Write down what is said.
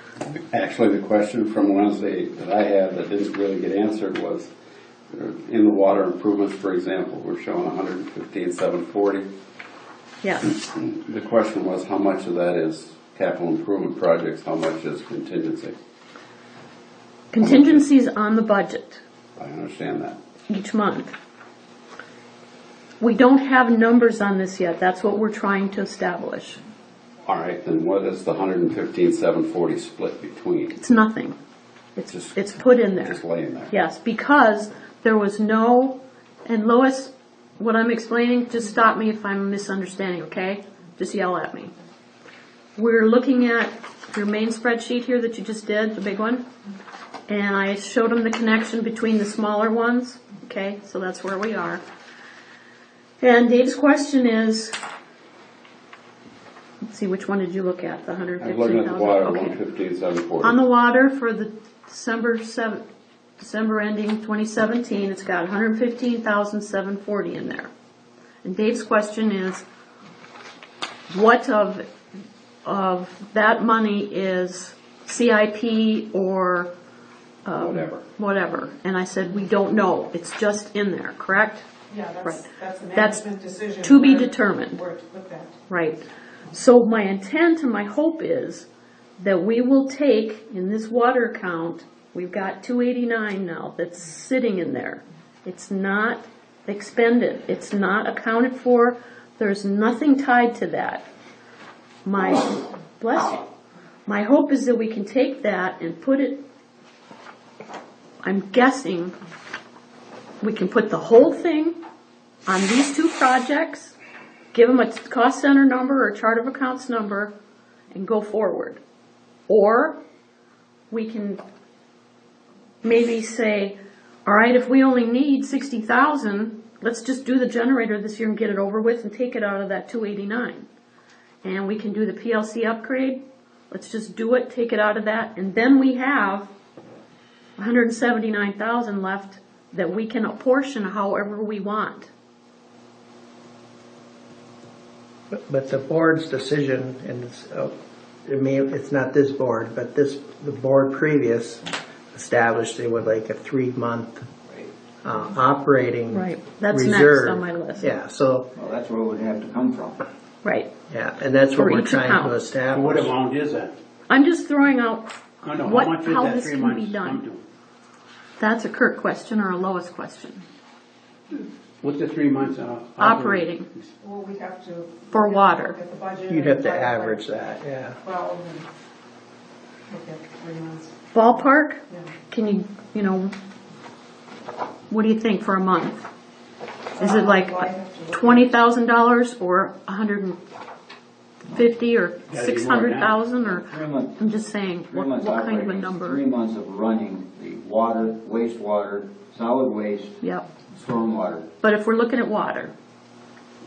Actually, the question from Wednesday that I had that didn't really get answered was, uh, in the water improvements, for example, we're showing 115,740. Yes. The question was, how much of that is capital improvement projects, how much is contingency? Contingencies on the budget I understand that. each month. We don't have numbers on this yet. That's what we're trying to establish. All right, then what is the 115,740 split between? It's nothing. It's, Just- it's put in there. Just laying there. Yes, because there was no, and Lois, what I'm explaining, just stop me if I'm misunderstanding, okay? Just yell at me. We're looking at your main spreadsheet here that you just did, the big one, and I showed them the connection between the smaller ones, okay? So that's where we are. And Dave's question is, let's see, which one did you look at, the hundred I'm fifteen looking thousand? at the water, On 115,740. the water for the December seven, December ending twenty seventeen, it's got 115,740 in there. And Dave's question is, what of, of that money is CIP or Whatever. whatever? And I said, we don't know, it's just in there, correct? Yeah, that's, Right. that's a That's management decision. to be where- determined. Where to put that. Right. So my intent and my hope is that we will take in this water account, we've got two eighty-nine now that's sitting in there. It's not expended, it's not accounted for, there's nothing tied to that. My, bless you, my hope is that we can take that and put it, I'm guessing, we can put the whole thing on these two projects, give them a cost center number or chart of accounts number, and go forward. Or we can maybe say, all right, if we only need sixty thousand, let's just do the generator this year and get it over with and take it out of that two eighty-nine. And we can do the PLC upgrade, let's just do it, take it out of that, and then we have hundred and seventy-nine thousand left that we can apportion however we want. But but the board's decision, and it's, uh, I mean, it's not this board, but this, the board previous established they would like a three-month uh, operating Right. reserve. That's next on my list. Yeah, so, Well, that's where it would have to come from. Right. yeah, and that's For what we're each trying account. to establish. What amount is that? I'm just throwing out I know, how what, much is how that this three can be months come done. to? That's a Kirk question or a Lois question. What's the three months uh, Operating. Well, we have to. For look at- water. Look at the budget. You'd have and to try average like that, yeah. Twelve and look at three months, Ballpark, yeah. can you, you know, what do you think for a month? Is it like Well, I have to look at- twenty thousand dollars or a hundred and fifty or now. six hundred thousand or? Three months, I'm just saying, three what, months what kind of a operating, three number? months of running the water, wastewater, solid waste, Yep, stormwater. but if we're looking at water,